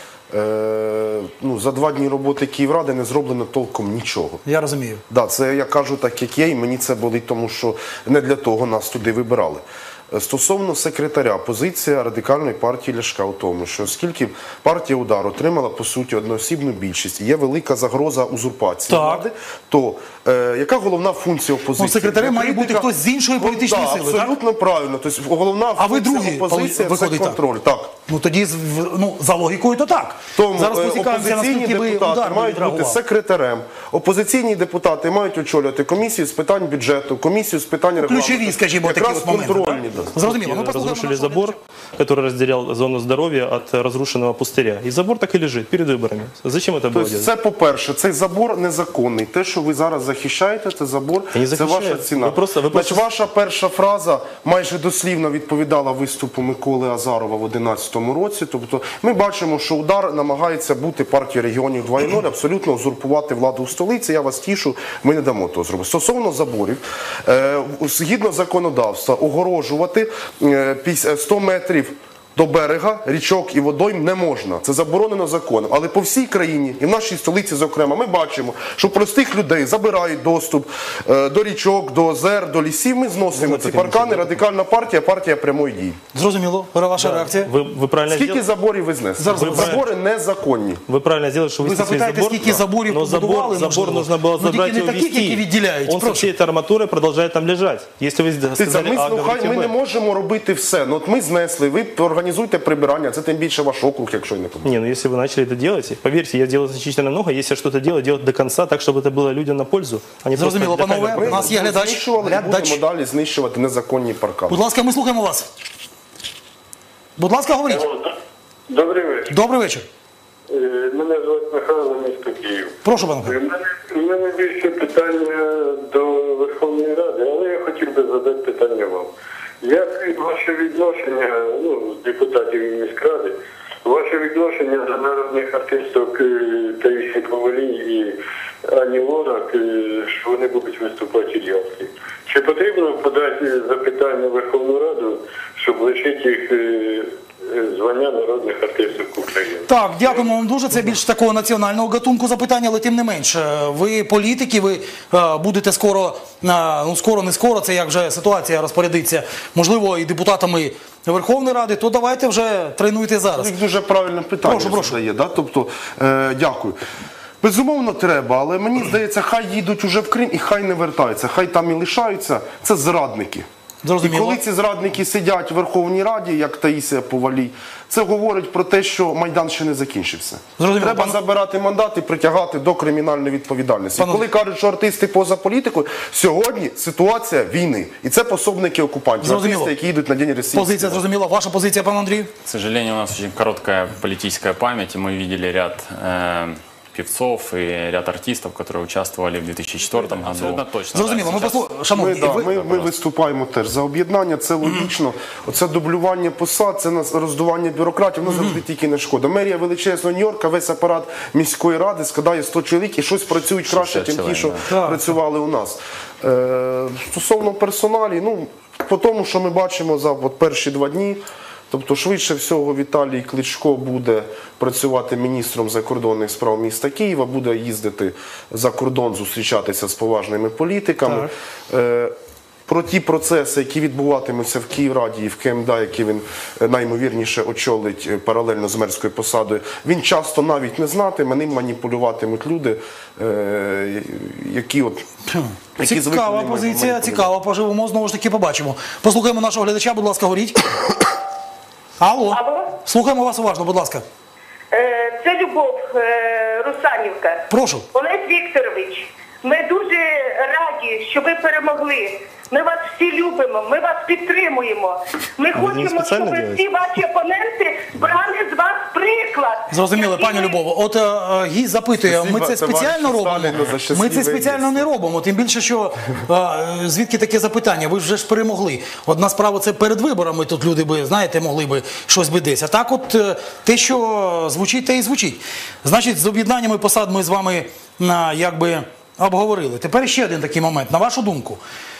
ну, за два дні роботи Київради не зроблено толком нічого. Я розумію. Да, це я кажу так, як є, і мені це болить, тому що не для того нас туди вибирали. Е, Стосовно секретаря, позиція радикальної партії Ляшка у тому, що оскільки партія удар отримала по суті одноосібну більшість, і є велика загроза узурпації Так. влади, то е, яка головна функція опозиції? Ну, секретарем має бути хтось з іншої Ну, політичної да, сили, так? Абсолютно правильно. Тобто головна А ви функція другі опозиція це виходить так? Так. Ну тоді ну, за логікою то так. Тому Зараз е, опозиційні наскільки депутати удар мають бути секретарем. Опозиційні депутати мають очолювати комісію з питань бюджету, комісію з питань регламенту. Ключові, скажімо, такі от моменти. контрольні. так? Зрозуміло. Ми разрушили забор, который разделял зону здоров'я от разрушенного пустыря. І забор так і лежить перед виборами. Зачем это було? Це, по-перше, цей забор незаконний. Те, що ви зараз захищаєте, це забор, це ваша ціна. Значить, ваша перша фраза майже дослівно відповідала виступу Миколи Азарова в 2011 році. Тобто ми бачимо, що удар намагається бути партією регіонів 2.0, абсолютно узурпувати владу у столиці. Я вас тішу, ми не дамо того зробити. Стосовно заборів, е, згідно законодавства, огорожувати е, піс- 100 метрів до берега, річок і водойм не можна. Це заборонено законом. Але по всій країні і в нашій столиці, зокрема, ми бачимо, що простих людей забирають доступ е, до річок, до озер, до лісів. Ми зносимо ці паркани. Радикальна партія, партія прямої дії. Зрозуміло, про ваша да. реакція. Ви, ви правильно скільки зробили? заборів ви знесли? Ви забори незаконні. Ви правильно зробили, що ви, ви запитаєте, забор, скільки заборів но? Забор, забор нужно ну, було забрати не таких, які відділяють. Он Прошу. со арматури продовжує там лежати. Якщо ви сказали, ми, а, ми, ми не можемо робити все. Ну, от ми знесли, ви організували организуйте прибирание, це тим більше ваш округ, якщо я не помню. Не, ну если вы начали это делать, поверьте, я делаю значительно много, если что-то делать, делать до конца, так, чтобы это было людям на пользу, а не Зрозуміло, просто для камери. панове, у нас є глядач. Знищували, і будемо далі знищувати незаконні паркани. Будь ласка, ми слухаємо вас. Будь ласка, говоріть. Добрий вечір. Добрий вечір. Е, Мене звати Михайло, місто Київ. Прошу, пане У мене, у більше питання до Верховної Ради, але я хотів би задати питання вам. Як ваше відношення, ну, депутатів міськради, ваше відношення до народних артисток е, Таїсі Ковалій і Ані Лорак, е, що вони будуть виступати в Ялті? Чи потрібно подати запитання Верховну Раду, щоб лишити їх е, е, звання народних артисток України? Так, дякуємо вам дуже. Це більш такого національного гатунку запитання, але тим не менш, е, ви політики, ви е, будете скоро, е, ну скоро, не скоро, це як вже ситуація розпорядиться, можливо, і депутатами Верховної Ради, то давайте вже тренуйте зараз. Вік дуже правильне питання Прошу, прошу. задає. Да? Тобто, е, дякую. Безумовно, треба, але мені здається, хай їдуть уже в Крим і хай не вертаються, хай там і лишаються. Це зрадники. Зрозуміло. І коли ці зрадники сидять в Верховній Раді, як Таїсія Повалій, це говорить про те, що Майдан ще не закінчився. Зрозуміло. Треба Пан- забирати мандат і притягати до кримінальної відповідальності. Пане- Коли кажуть, що артисти поза політикою, сьогодні ситуація війни. І це пособники окупантів, Зрозуміло. артисти, які йдуть на день Росії. Позиція зрозуміла. Ваша позиція, пане Андрію? К сожалению, у нас очень короткая политическая память, и мы видели ряд э, певцов и ряд артистов, которые участвовали в 2004 году. Абсолютно точно. Зрозуміло. Ми послухаємо. Ми, Шановні, да, ви- ми, ми виступаємо теж за об'єднання, це логічно. Оце дублювання посад, це нас- роздування бюрократів, воно завжди тільки не шкода. Мерія величезного Нью-Йорка, весь апарат міської ради складає 100 чоловік і щось працюють краще, 60 ніж ті, що працювали у нас. Е, стосовно персоналі, ну по тому, що ми бачимо за от, перші два дні. Тобто, швидше всього, Віталій Кличко буде працювати міністром закордонних справ міста Києва, буде їздити за кордон, зустрічатися з поважними політиками. Е, Про ті процеси, які відбуватимуться в Київраді і в КМДА, які він е, наймовірніше очолить е, паралельно з мерською посадою, він часто навіть не знатиме, ним маніпулюватимуть люди, які от які Цікава позиція, цікава. Поживемо, знову ж таки побачимо. Послухаємо нашого глядача, будь ласка, говоріть. Алло. Алло. Слухаємо вас уважно, будь ласка. Е, Це Любов е, Русанівка. Прошу. Олег Вікторович, ми дуже раді, що ви перемогли. Ми вас всі любимо, ми вас підтримуємо. Ми хочемо, щоб всі ваші опоненти брали з вас приклад. Зрозуміло, пані Любово. От е, е, гість запитує, Спасибо, ми це спеціально робимо. Ми це спеціально не робимо. Тим більше, що е, звідки таке запитання? Ви вже ж перемогли. Одна справа це перед виборами. Тут люди би, знаєте, могли би щось би десь. А так, от е, те, що звучить, те і звучить. Значить, з об'єднаннями посад ми з вами на, якби обговорили. Тепер ще один такий момент. На вашу думку.